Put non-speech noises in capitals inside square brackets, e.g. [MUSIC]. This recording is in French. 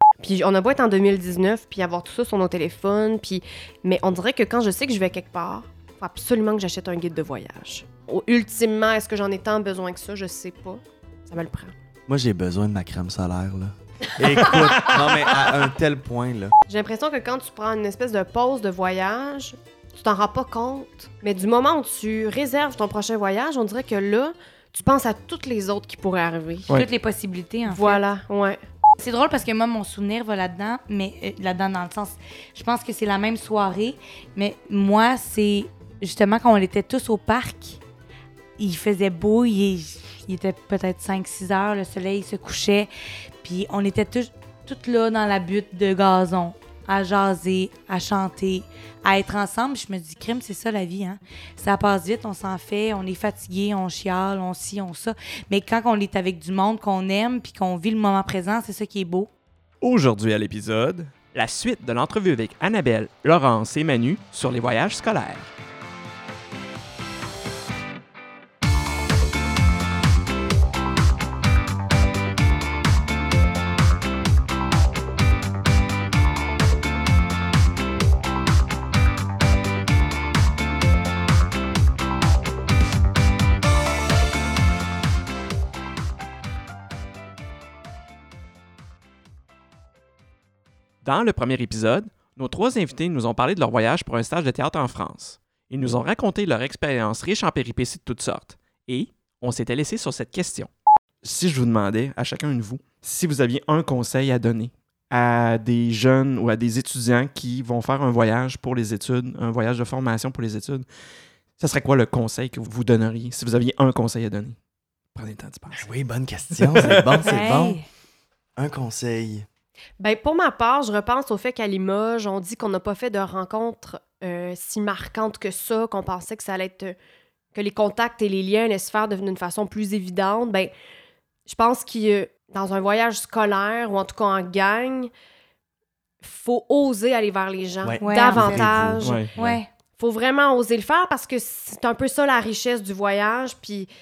Puis on a beau être en 2019, puis avoir tout ça sur nos téléphones, puis... Mais on dirait que quand je sais que je vais quelque part, faut absolument que j'achète un guide de voyage. Au- Ultimement, est-ce que j'en ai tant besoin que ça? Je sais pas. Ça me le prend. Moi, j'ai besoin de ma crème solaire, là. [LAUGHS] Écoute, non, mais à un tel point, là. J'ai l'impression que quand tu prends une espèce de pause de voyage, tu t'en rends pas compte. Mais du moment où tu réserves ton prochain voyage, on dirait que là, tu penses à toutes les autres qui pourraient arriver. Ouais. Toutes les possibilités, en fait. Voilà, ouais. C'est drôle parce que moi, mon souvenir va là-dedans, mais euh, là-dedans, dans le sens, je pense que c'est la même soirée, mais moi, c'est justement quand on était tous au parc, il faisait beau, il, il était peut-être 5-6 heures, le soleil se couchait, puis on était tous toutes là dans la butte de gazon, à jaser, à chanter, à être ensemble. Je me dis, crime, c'est ça la vie, hein? Ça passe vite, on s'en fait, on est fatigué, on chiale, on ci, on ça. Mais quand on est avec du monde qu'on aime puis qu'on vit le moment présent, c'est ça qui est beau. aujourd'hui à l'épisode, la suite de l'entrevue avec Annabelle, Laurence et Manu sur les voyages scolaires. Dans le premier épisode, nos trois invités nous ont parlé de leur voyage pour un stage de théâtre en France. Ils nous ont raconté leur expérience riche en péripéties de toutes sortes. Et on s'était laissé sur cette question. Si je vous demandais à chacun de vous si vous aviez un conseil à donner à des jeunes ou à des étudiants qui vont faire un voyage pour les études, un voyage de formation pour les études, ça serait quoi le conseil que vous donneriez si vous aviez un conseil à donner? Prenez le temps d'y penser. Ben Oui, bonne question. C'est bon, c'est Hey! bon. Un conseil. Ben, pour ma part, je repense au fait qu'à Limoges, on dit qu'on n'a pas fait de rencontre euh, si marquante que ça, qu'on pensait que ça allait être. euh, que les contacts et les liens allaient se faire de- d'une façon plus évidente. Ben, je pense que euh, dans un voyage scolaire ou en tout cas en gang, faut oser aller vers les gens Ouais. Ouais, davantage. Ouais. Ouais. Faut vraiment oser le faire parce que c'est un peu ça la richesse du voyage. Puis